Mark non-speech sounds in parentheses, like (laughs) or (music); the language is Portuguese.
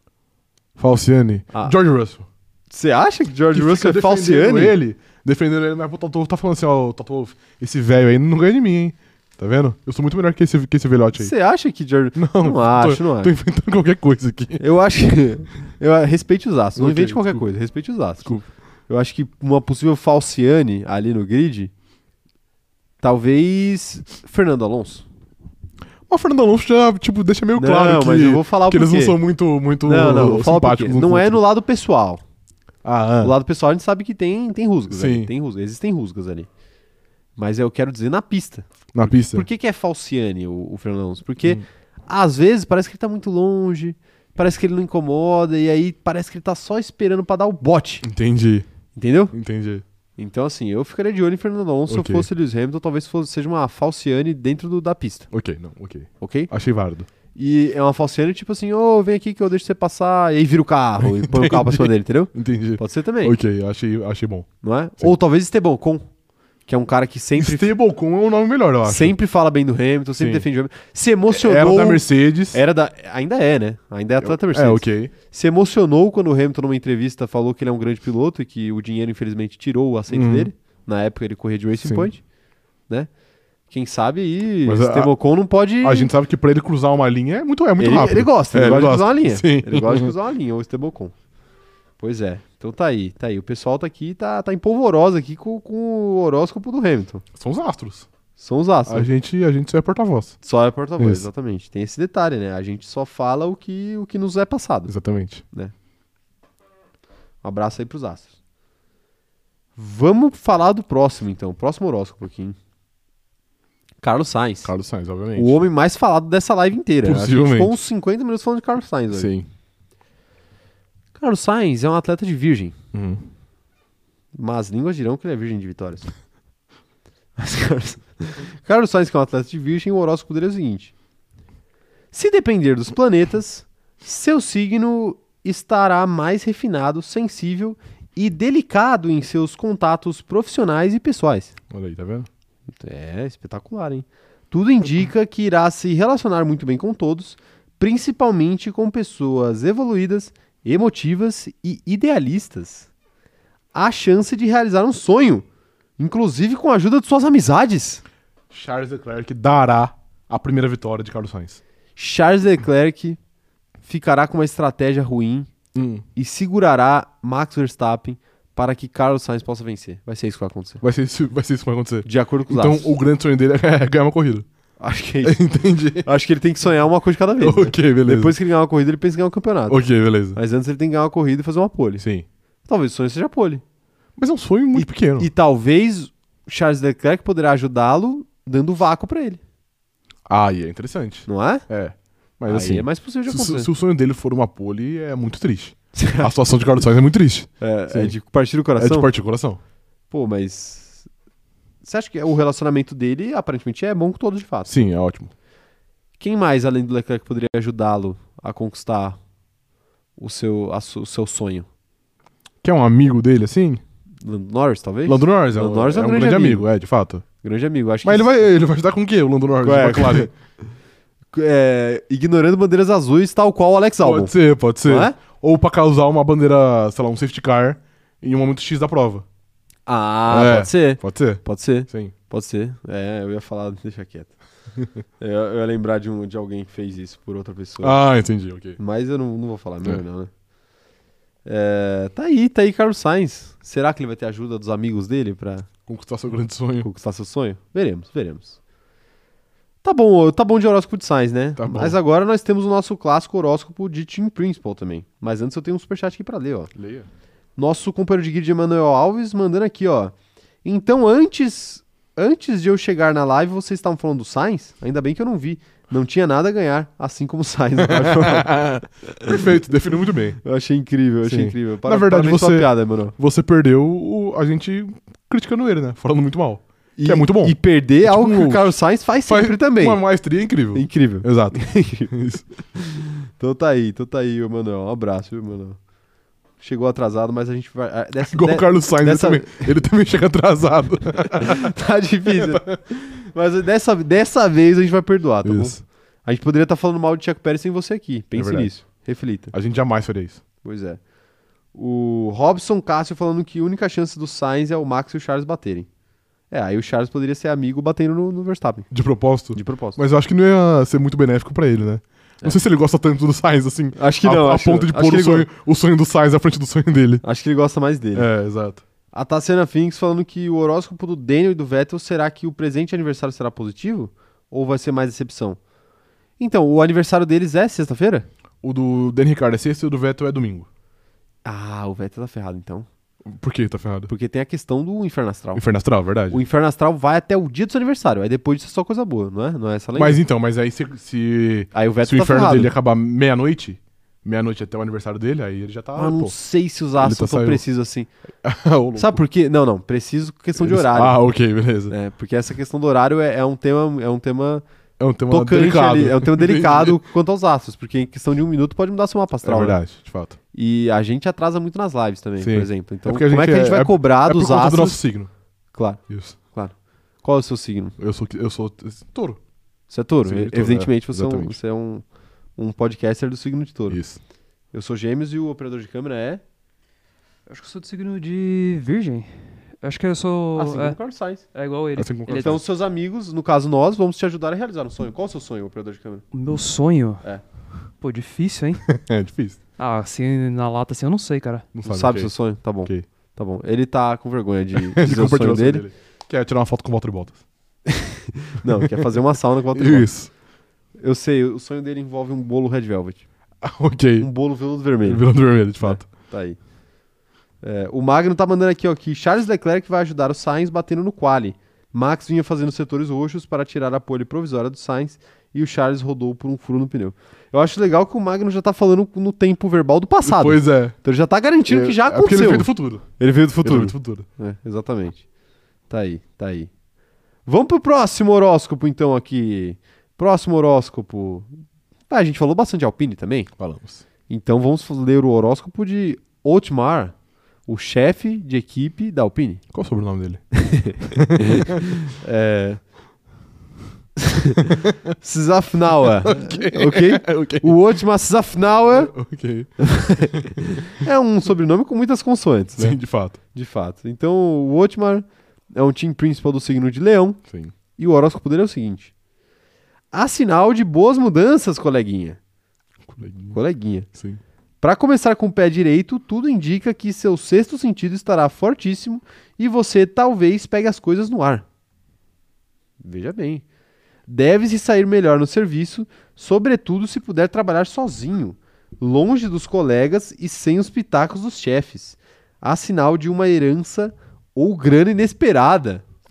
Falciane. Ah. George Russell. Você acha que George que fica Russell é defendendo Falciane? ele, defendendo ele, mas o Toto Wolff tá falando assim, ó, o Toto Wolff, esse velho aí não ganha de mim, hein? Tá vendo? Eu sou muito melhor que esse, que esse velhote aí. Você acha que Jordan. Não, Não tô- acho, não Tô acho. inventando qualquer coisa aqui. Eu acho que. (laughs) Eu respeite os astros. Não Ok, invente qualquer desculpa. coisa, respeite os astros. Desculpa. Eu acho que uma possível falciane ali no grid. Talvez. Fernando Alonso. Mas o Fernando Alonso já, tipo, deixa meio claro não, que, mas eu vou falar o que eles não porquê. são muito, muito Não, não, vou falar o porquê. simpáticos. um Não com é o no outro. lado pessoal. Ah, Do ah. lado pessoal a gente sabe que tem, tem rusgas Sim. ali. Tem rusgas, existem rusgas ali. Mas eu quero dizer na pista. na pista. Por que, que é falciane o, o Fernando Alonso? Porque Hum. às vezes parece que ele tá muito longe, parece que ele não incomoda, e aí parece que ele tá só esperando pra dar o bote. Entendi, Entendeu? entendi. Então, assim, eu ficaria de olho em Fernando Alonso se Ok. eu fosse Lewis Hamilton, talvez fosse, seja uma falciane dentro do- da pista, Ok, não, ok. ok? Achei válido. E é uma falciane tipo assim, ô, vem aqui que eu deixo você passar, e aí vira o carro, e põe o carro pra cima dele, entendeu? Entendi. Pode ser também, Ok, achei, achei bom. não é? Sim. Ou talvez Estebocon, que é um cara que sempre, Stablecoin é um nome melhor, eu acho. sempre fala bem do Hamilton, sempre Sim. defende o Hamilton. Se emocionou... Era da Mercedes. Era da. Ainda é, né? Ainda é atleta Mercedes. É, ok. Se emocionou quando o Hamilton, numa entrevista, falou que ele é um grande piloto e que o dinheiro, infelizmente, tirou o assento Uhum. dele. Na época ele corria de Racing Sim. Point. Né? Quem sabe aí Mas a- Estebocon não pode. A gente sabe que pra ele cruzar uma linha é muito, é muito ele, rápido. ele gosta, ele É, gosta de cruzar uma linha. Sim. Ele (laughs) gosta de cruzar uma linha, o Estebocon. Pois é. Então tá aí, tá aí. O pessoal tá aqui, tá, tá em polvorosa aqui com, com o horóscopo do Hamilton. São os astros. São os A astros. gente, a gente só é porta-voz. Só é porta-voz, Isso. exatamente. Tem esse detalhe, né? A gente só fala o que, o que nos é passado. Exatamente. Um abraço aí pros astros. Vamos falar do próximo, então. Próximo horóscopo aqui. hein? Carlos Sainz. Carlos Sainz, obviamente. O homem mais falado dessa live inteira. Acho que A gente Possivelmente. ficou uns 50 minutos falando de Carlos Sainz. Hoje. Sim. Carlos Sainz é um atleta de virgem. Uhum. Mas línguas dirão que ele é virgem de vitórias. Mas Carlos... Carlos Sainz, que é um atleta de virgem, o horóscopo dele é o seguinte: Se depender dos planetas, seu signo estará mais refinado, sensível e delicado em seus contatos profissionais e pessoais. Olha aí, tá vendo? É espetacular, hein? Tudo indica que irá se relacionar muito bem com todos, principalmente com pessoas evoluídas, emotivas e idealistas. Há chance de realizar um sonho, inclusive com a ajuda de suas amizades. Charles Leclerc dará a primeira vitória de Carlos Sainz. Charles Leclerc ficará com uma estratégia ruim e segurará Max Verstappen para que Carlos Sainz possa vencer. Vai ser isso que vai acontecer. Vai, ser isso, vai ser isso que vai acontecer. De acordo com os Então, astros. o grande sonho dele é (laughs) ganhar uma corrida. Acho que é isso. (laughs) Entendi. Acho que ele tem que sonhar uma coisa de cada vez. né? ok, (laughs) beleza. Depois que ele ganhar uma corrida, ele pensa em ganhar um campeonato. Ok, beleza. Mas antes ele tem que ganhar uma corrida e fazer uma pole. Sim. Talvez o sonho seja pole. Mas é um sonho muito pequeno. E talvez Charles Leclerc poderá ajudá-lo dando vácuo pra ele, Ah, e é interessante. não é? É. Mas Aí assim, é mais possível de se- se, acontecer. se o sonho dele for uma pole, é muito triste. A situação de Carlos Sainz é muito triste. (laughs) é, é sim. de partir do É coração. de partir o coração. Pô, mas você acha que o relacionamento dele aparentemente é bom com todos de fato? Sim, é ótimo. Quem mais além do Leclerc poderia ajudá-lo a conquistar o seu, a su- o seu sonho? Quer um amigo dele, assim? Lando Norris, talvez? Lando Norris é, Lando um- Norris é um grande amigo. é, de fato. Grande amigo, acho Mas que ele vai, ele vai ajudar com o quê, o Lando Norris? É, É, (laughs) claro. (laughs) é, ignorando bandeiras azuis, tal qual o Alex Albon. Pode ser, pode ser. Não é? Ou pra causar uma bandeira, sei lá, um safety car em um momento X da prova. Ah, É. pode ser. Pode ser? Pode ser, Sim. pode ser. É, eu ia falar, deixa (laughs) quieto. eu, eu ia lembrar de, um, de alguém que fez isso por outra pessoa. Ah, entendi, ok. Mas eu não, não vou falar melhor, É. não, né? É, tá aí, tá aí Carlos Sainz. Será que ele vai ter ajuda dos amigos dele pra Conquistar seu grande sonho. conquistar seu sonho? Veremos, veremos. Tá bom, tá bom de horóscopo de Sainz, né? Tá bom. Mas agora nós temos o nosso clássico horóscopo de Team Principal também. Mas antes eu tenho um superchat aqui pra ler, ó. Leia. Nosso companheiro de grid, Emanuel Alves, mandando aqui, ó. Então, antes antes de eu chegar na live, vocês estavam falando do Sainz? Ainda bem que eu não vi. Não tinha nada a ganhar, assim como o Sainz. (laughs) Perfeito, definiu muito bem. eu achei incrível, eu achei Sim. incrível. Na verdade, parabéns pela você- piada, Emanuel. Você perdeu o- a gente criticando ele, né? Falando muito mal. Que é muito bom. E perder É tipo algo que (laughs) um- o Carlos Sainz faz Faz sempre também. Uma maestria incrível. Incrível. (laughs) Exato. Então tá aí, então tá aí, Emanuel. Um abraço, viu, Emanuel. Chegou atrasado, mas a gente vai. ah, Dessa, Igual de- o Carlos Sainz, dessa- ele, também, ele também chega atrasado. (laughs) Tá difícil. mas dessa, dessa vez a gente vai perdoar, tá bom? Isso. A gente poderia estar falando mal de Tiago Pérez sem você aqui. Pense verdade. nisso. Reflita. A gente jamais faria isso. Pois é. O Robson Cássio falando que a única chance do Sainz é o Max e o Charles baterem. É É, aí o Charles poderia ser amigo batendo no, no Verstappen, De propósito. de propósito. Mas eu acho que não ia ser muito benéfico pra ele, né? Não É. sei se ele gosta tanto do Sainz, assim. Acho que a, não, a acho- ponto de acho pôr que o ele sonho, o sonho do Sainz à frente do sonho dele. Acho que ele gosta mais dele. É, exato. A Tassiana Finks falando que o horóscopo do Daniel e do Vettel será que o presente aniversário será positivo? Ou vai ser mais decepção? Então, o aniversário deles é sexta-feira? O do Dan Ricardo é sexta e o do Vettel é domingo. Ah, o Vettel tá ferrado então. Por que tá ferrado? Porque tem a questão do Inferno Astral. Inferno Astral, verdade. Então. O Inferno Astral vai até o dia do seu aniversário. Aí depois disso é só coisa boa, não é? Não é essa lei? Mas então, mas aí se, se, Aí o se Vettel o tá inferno ferrado. dele é acabar meia-noite, meia-noite até o aniversário dele, aí ele já tá. Ah, não pô. sei se os Ele astros tá são saindo. precisos assim. (laughs) Ô, louco. Sabe por quê? Não, não. Preciso com questão de Eles- horário. Ah, ok, beleza. É, porque essa questão do horário é, é um tema, é um tema É um tema tocante delicado. ali, é um tema (laughs) delicado quanto aos astros, porque em questão de um minuto pode mudar seu mapa É astral. né? verdade, de fato. É E a gente atrasa muito nas lives também, Sim. por exemplo. Então, É porque a como é gente que a é- gente vai é- cobrar é por dos conta do astros? nosso signo. Claro, Isso. claro. Qual é o seu signo? Eu sou, eu sou touro. Você é touro? Signo de touro, Evidentemente, é, você, é um, exatamente. você é um, um podcaster do signo de touro. Isso. Eu sou gêmeos e o operador de câmera é... Eu acho que eu sou do signo de virgem. Eu acho que eu sou... assim como é, o Carlos Sainz. é igual ele. Assim como Ele é- Então, seus amigos, no caso nós, vamos te ajudar a realizar um sonho. Qual é o seu sonho, operador de câmera? O meu sonho... É. Pô, difícil, hein? (laughs) (laughs) É difícil. Ah, assim, na lata, assim, eu não sei, cara. Não Não sabe, sabe ok. seu sonho? Tá bom. Ok. Tá bom. Ele tá com vergonha (laughs) de Ele dizer o compartilhou sonho o sonho dele. Quer tirar uma foto com o Walter Bottas. Não, quer fazer uma sauna com o Walter Bottas. Isso. (laughs) Eu sei, o sonho dele envolve um bolo Red Velvet. Ah, ok. Um bolo veludo Ele vermelho. virou do vermelho, de fato. Tá aí. É, o Magno tá mandando aqui, ó, que Charles Leclerc vai ajudar o Sainz batendo no quali. Max vinha fazendo setores roxos para tirar a pole provisória do Sainz e o Charles rodou por um furo no pneu. Eu acho legal que o Magno já tá falando no tempo verbal do passado. Pois é. Então ele já tá garantindo que já É porque aconteceu. ele veio do futuro. Ele veio do Ele veio do futuro. É, exatamente. Tá aí, tá aí. Vamos pro próximo horóscopo, então, aqui. Próximo horóscopo. Ah, a gente falou bastante de Alpine também. Falamos. Então vamos ler o horóscopo de Otmar, o chefe de equipe da Alpine. Qual é o sobrenome dele? É. (laughs) Safnaua. (laughs) ok? (laughs) ok. O Otmar Safnaua Ok. é um sobrenome com muitas consoantes, né? Sim, de fato. De fato. Então, o Otmar é um time principal do signo de Leão. Sim. E o horóscopo dele é o seguinte: há sinal de boas mudanças, coleguinha. Coleguinha. Coleguinha. Sim. Pra começar com o pé direito, tudo indica que seu sexto sentido estará fortíssimo e você talvez pegue as coisas no ar. Veja bem. Deve se sair melhor no serviço, sobretudo se puder trabalhar sozinho, longe dos colegas e sem os pitacos dos chefes. Há sinal de uma herança ou grana inesperada.